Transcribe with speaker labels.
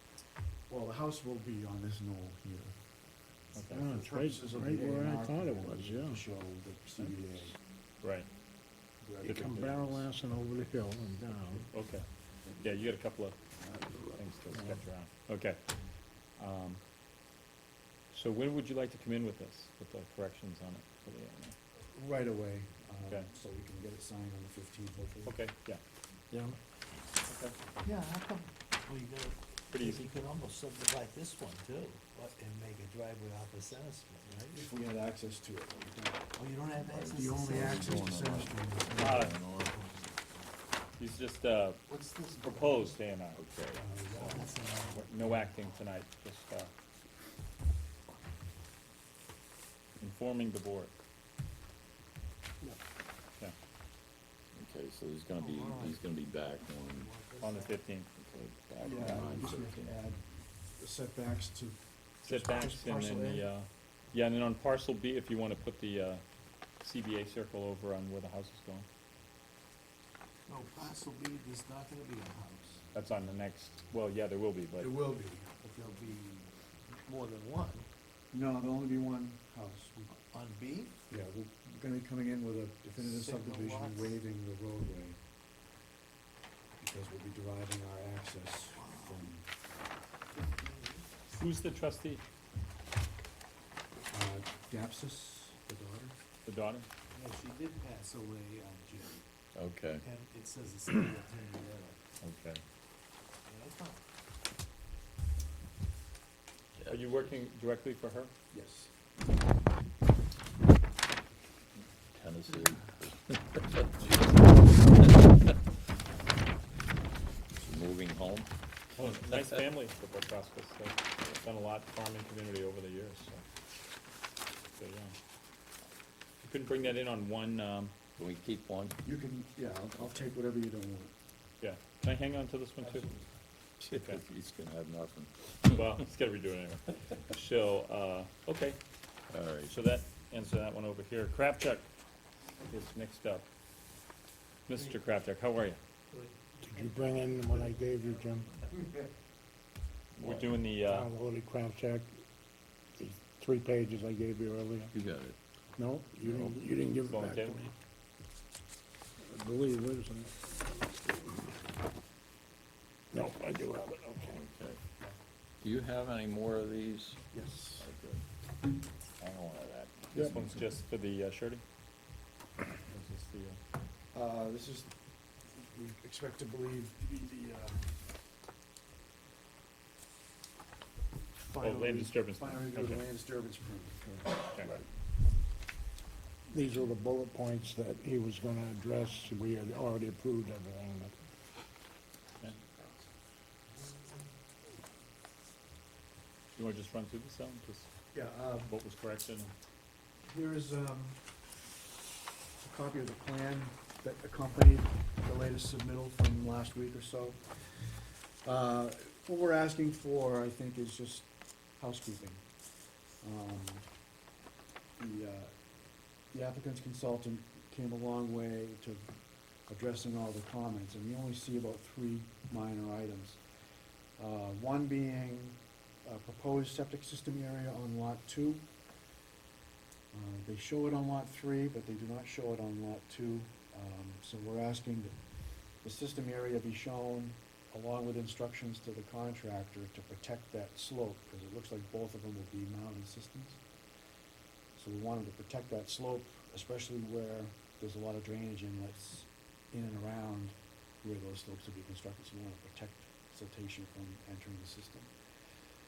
Speaker 1: Well, the house will be on this knoll here.
Speaker 2: Okay,
Speaker 3: Yeah, it's right,
Speaker 1: Purposes of
Speaker 3: right
Speaker 1: the
Speaker 3: where I
Speaker 1: A&R
Speaker 3: thought it
Speaker 1: plan
Speaker 3: was,
Speaker 1: is to
Speaker 3: yeah.
Speaker 1: Show the CBA.
Speaker 2: Right,
Speaker 1: where
Speaker 3: You
Speaker 1: the
Speaker 3: come
Speaker 1: building
Speaker 3: barrel
Speaker 1: is.
Speaker 3: assing over the hill and down.
Speaker 2: okay. Yeah, you got a couple of things to sketch around. Okay. Um, So when would you like to come in with this, with the corrections on it? for the-
Speaker 1: Right away, um,
Speaker 2: Okay.
Speaker 1: so we can get it signed on the fifteenth, hopefully.
Speaker 2: Okay, yeah,
Speaker 3: Yeah.
Speaker 2: okay,
Speaker 4: Yeah, how come, well, you gotta,
Speaker 2: pretty easy.
Speaker 4: you could almost subdivide this one too, but, and make a driveway off of Center Street, right?
Speaker 1: If we had access to it. but we don't.
Speaker 4: Oh, you don't have access to
Speaker 1: The only
Speaker 4: Center
Speaker 1: access
Speaker 4: Street?
Speaker 1: to Center Street is
Speaker 2: Uh, He's just, uh,
Speaker 4: What's this?
Speaker 2: proposed A and R.
Speaker 4: Oh, that's an R.
Speaker 2: No acting tonight, just, uh, informing the board. Yeah,
Speaker 5: Okay, so he's gonna be, he's gonna be back on,
Speaker 2: on the fifteenth.
Speaker 5: back
Speaker 1: Yeah,
Speaker 5: on
Speaker 1: we just need
Speaker 5: 9/13.
Speaker 1: to add the setbacks to.
Speaker 2: setbacks
Speaker 1: Just
Speaker 2: and
Speaker 1: parcel
Speaker 2: then the, uh, yeah, and then on parcel B, if you wanna put the, uh, CBA circle over on where the house is going.
Speaker 4: No, parcel B, there's not gonna be a house.
Speaker 2: That's on the next, well, yeah, there will be, but,
Speaker 1: There will be,
Speaker 4: But there'll be more than one.
Speaker 1: no, there'll only be one house. We-
Speaker 4: On B?
Speaker 1: Yeah, we're gonna be coming in with a definitive
Speaker 4: Signal
Speaker 1: subdivision
Speaker 4: lots.
Speaker 1: waiving the roadway. Because we'll be deriving our access from,
Speaker 2: who's the trustee?
Speaker 1: uh, Dapsus, the daughter.
Speaker 2: The daughter?
Speaker 4: Yeah, she did pass away on June,
Speaker 5: Okay,
Speaker 4: and it says the city attorney letter.
Speaker 5: okay.
Speaker 4: Yeah, that's fine.
Speaker 2: Are you working directly for her?
Speaker 1: Yes.
Speaker 5: Tennessee. Moving home?
Speaker 2: Oh, nice family, the Prokopis, they've done a lot farming community over the years, so. So, yeah. You couldn't bring that in on one, um,
Speaker 5: Can we keep one?
Speaker 1: You can, yeah, I'll, I'll take whatever you don't want.
Speaker 2: yeah, can I hang on to this one too?
Speaker 5: He's gonna have nothing.
Speaker 2: Well, it's gotta be doing it anyway. So, uh, okay,
Speaker 5: All right,
Speaker 2: so that, answer that one over here. Kraftuck is next up. Mr. Kraftuck, how are you?
Speaker 3: Did you bring in the one I gave you, Jim?
Speaker 2: We're doing the, uh,
Speaker 3: Town Holy Crown Check? The three pages I gave you earlier?
Speaker 5: you got it.
Speaker 3: No, you didn't, you didn't give it
Speaker 2: Going
Speaker 3: back to
Speaker 2: down?
Speaker 3: me. I believe it is. No, I do have it, okay.
Speaker 5: Okay. Do you have any more of these?
Speaker 1: Yes.
Speaker 5: I don't want that.
Speaker 2: this one's just for the uh, surety? This is the, uh,
Speaker 1: Uh, this is, we expect to believe to be the, uh,
Speaker 2: Oh,
Speaker 1: final
Speaker 2: land
Speaker 1: re-
Speaker 2: disturbance.
Speaker 1: Final review of the land disturbance permit. correct.
Speaker 2: Okay.
Speaker 3: These are the bullet points that he was gonna address, we had already approved everything, but.
Speaker 2: Okay. You wanna just run through this, Alan, just
Speaker 1: Yeah, um,
Speaker 2: what was corrected?
Speaker 1: Here is um, a copy of the plan that accompanied the latest submittal from last week or so. Uh, What we're asking for, I think, is just housekeeping. Um, The uh, the applicant's consultant came a long way to addressing all the comments, and we only see about three minor items. Uh, One being a proposed septic system area on lot two. Uh, They show it on lot three, but they do not show it on lot two. Um, So we're asking that the system area be shown along with instructions to the contractor to protect that slope, because it looks like both of them will be mounted systems. So we wanted to protect that slope, especially where there's a lot of drainage inlets in and around where those slopes will be constructed, so we want to protect siltation from entering the system.